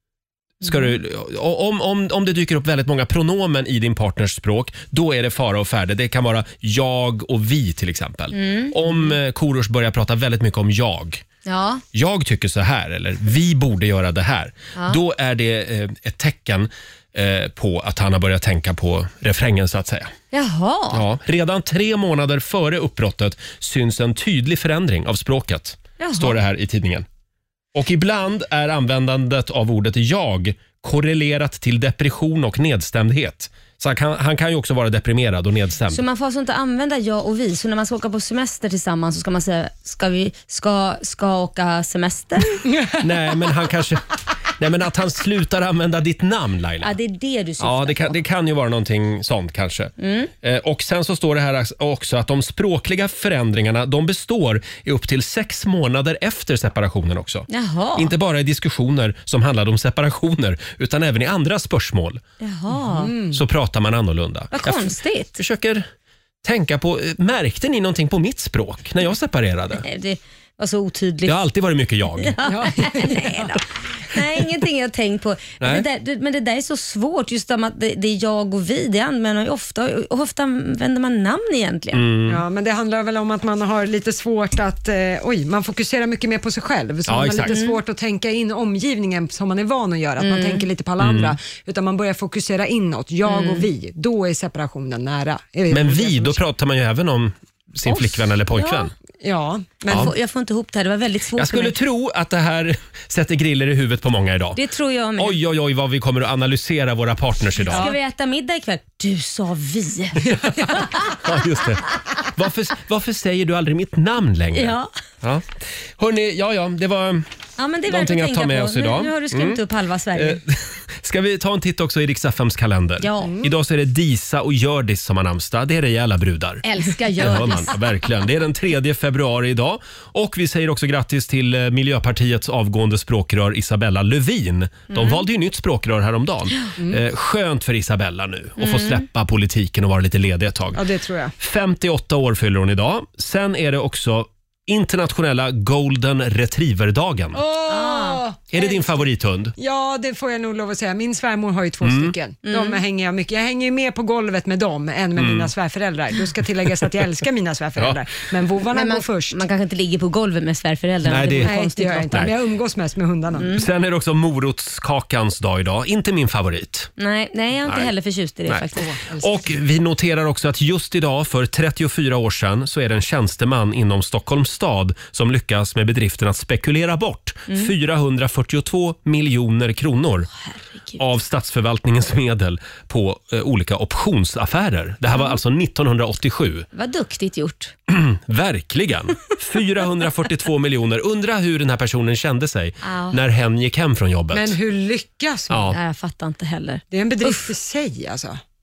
Ska du, om, om, om det dyker upp väldigt många pronomen i din partners språk, då är det fara och färde. Det kan vara jag och vi till exempel. Om eh, Korosh börjar prata väldigt mycket om jag, Ja. jag tycker så här eller vi borde göra det här. Då är det eh, ett tecken eh, på att han har börjat tänka på refrängen så att säga. Jaha. Ja. Redan tre månader före uppbrottet syns en tydlig förändring av språket, Jaha. står det här i tidningen. Och ibland är användandet av ordet jag korrelerat till depression och nedstämdhet. Så han kan, han kan ju också vara deprimerad och nedstämd. Så man får alltså inte använda jag och vi, så när man ska åka på semester tillsammans så ska man säga ska vi ska, ska åka semester? Nej, men han kanske... Nej, men att han slutar använda ditt namn Laila. ja, det är det du syftar Ja, det på. kan, det kan ju vara någonting sånt kanske. Eh, och Sen så står det här också att de språkliga förändringarna de består i upp till sex månader efter separationen också. Jaha. Inte bara i diskussioner som handlade om separationer utan även i andra spörsmål Jaha. så pratar man annorlunda. Mm. Vad Mm. Jag f- konstigt. försöker tänka på, eh, märkte ni någonting på mitt språk när jag separerade? Nej, Det var så otydligt. Det har alltid varit mycket jag. Nej, då. Nej, ingenting jag tänkt på. Nej. Men det, där, det- men det där är så svårt, just om att det, det är jag och vi, det använder man ju ofta. Och ofta använder man namn egentligen. Mm. Ja, men det handlar väl om att man har lite svårt att, eh, oj, man fokuserar mycket mer på sig själv. Ja, Så man har exakt. Mm. lite svårt att tänka in omgivningen som man är van att göra, att Mm. man tänker lite på alla Mm. andra. Utan man börjar fokusera inåt, jag Mm. och vi, då är separationen nära. Är det Men det vi, som- då pratar man ju även om sin flickvän eller pojkvän. Ja, men Jag, får, jag får inte ihop det här, det var väldigt svårt Jag för skulle mig. tro att det här sätter griller i huvudet på många idag. Det tror jag med. Oj, oj, oj vad vi kommer att analysera våra partners idag. Ska vi äta middag ikväll? Du sa vi. Ja, just det. Varför, varför säger du aldrig mitt namn längre? Ja, Ja. Hörni, ja, ja, det var... ja men det är värt att Någonting tänka att ta med på. oss idag. Nu, nu har du skrämt upp halva Sverige. Eh, ska vi ta en titt också i Riks-FMs kalender? Ja. Mm. Idag så är det Disa och Hjördis som har namnsdag. Det är rejäla brudar. Älskar Det hör man, Hjördis. ja, verkligen. Det är den 3 februari idag. Och vi säger också grattis till eh, Miljöpartiets avgående språkrör Isabella Lövin. De valde ju nytt språkrör häromdagen. Eh, skönt för Isabella nu att få släppa politiken och vara lite ledig ett tag. ja, det tror jag. 58 år fyller hon idag. Sen är det också internationella golden retriever-dagen. Åh! är det din favorithund? Ah. Ja, det får jag nog lov att säga. Min svärmor har ju två Mm. stycken. De Mm. hänger jag mycket. Jag hänger ju mer på golvet med dem än Mm. med mina svärföräldrar. Då ska tilläggas att jag älskar mina svärföräldrar. Men vovvarna Men går man, först. man kanske inte ligger på golvet med svärföräldrarna. Nej, det- vore Nej, det konstigt. Mm. gör jag inte. Nej. Men jag umgås mest med hundarna. Sen är det också morotskakans dag idag. Inte min favorit. Nej, nej, jag är inte Nej. heller förtjust i det Nej. faktiskt. Och vi noterar också att just idag för 34 år sedan så är det en tjänsteman inom Stockholms stad som lyckas med bedriften att spekulera bort Mm. 442 miljoner kronor av statsförvaltningens medel på eh, olika optionsaffärer. Det här Mm. var alltså 1987. Vad duktigt gjort. Verkligen! 442 miljoner. Undra hur den här personen kände sig Ja. när hen gick hem från jobbet. Men hur lyckas man? Ja. Nej, jag fattar inte heller. Det är en bedrift i sig alltså.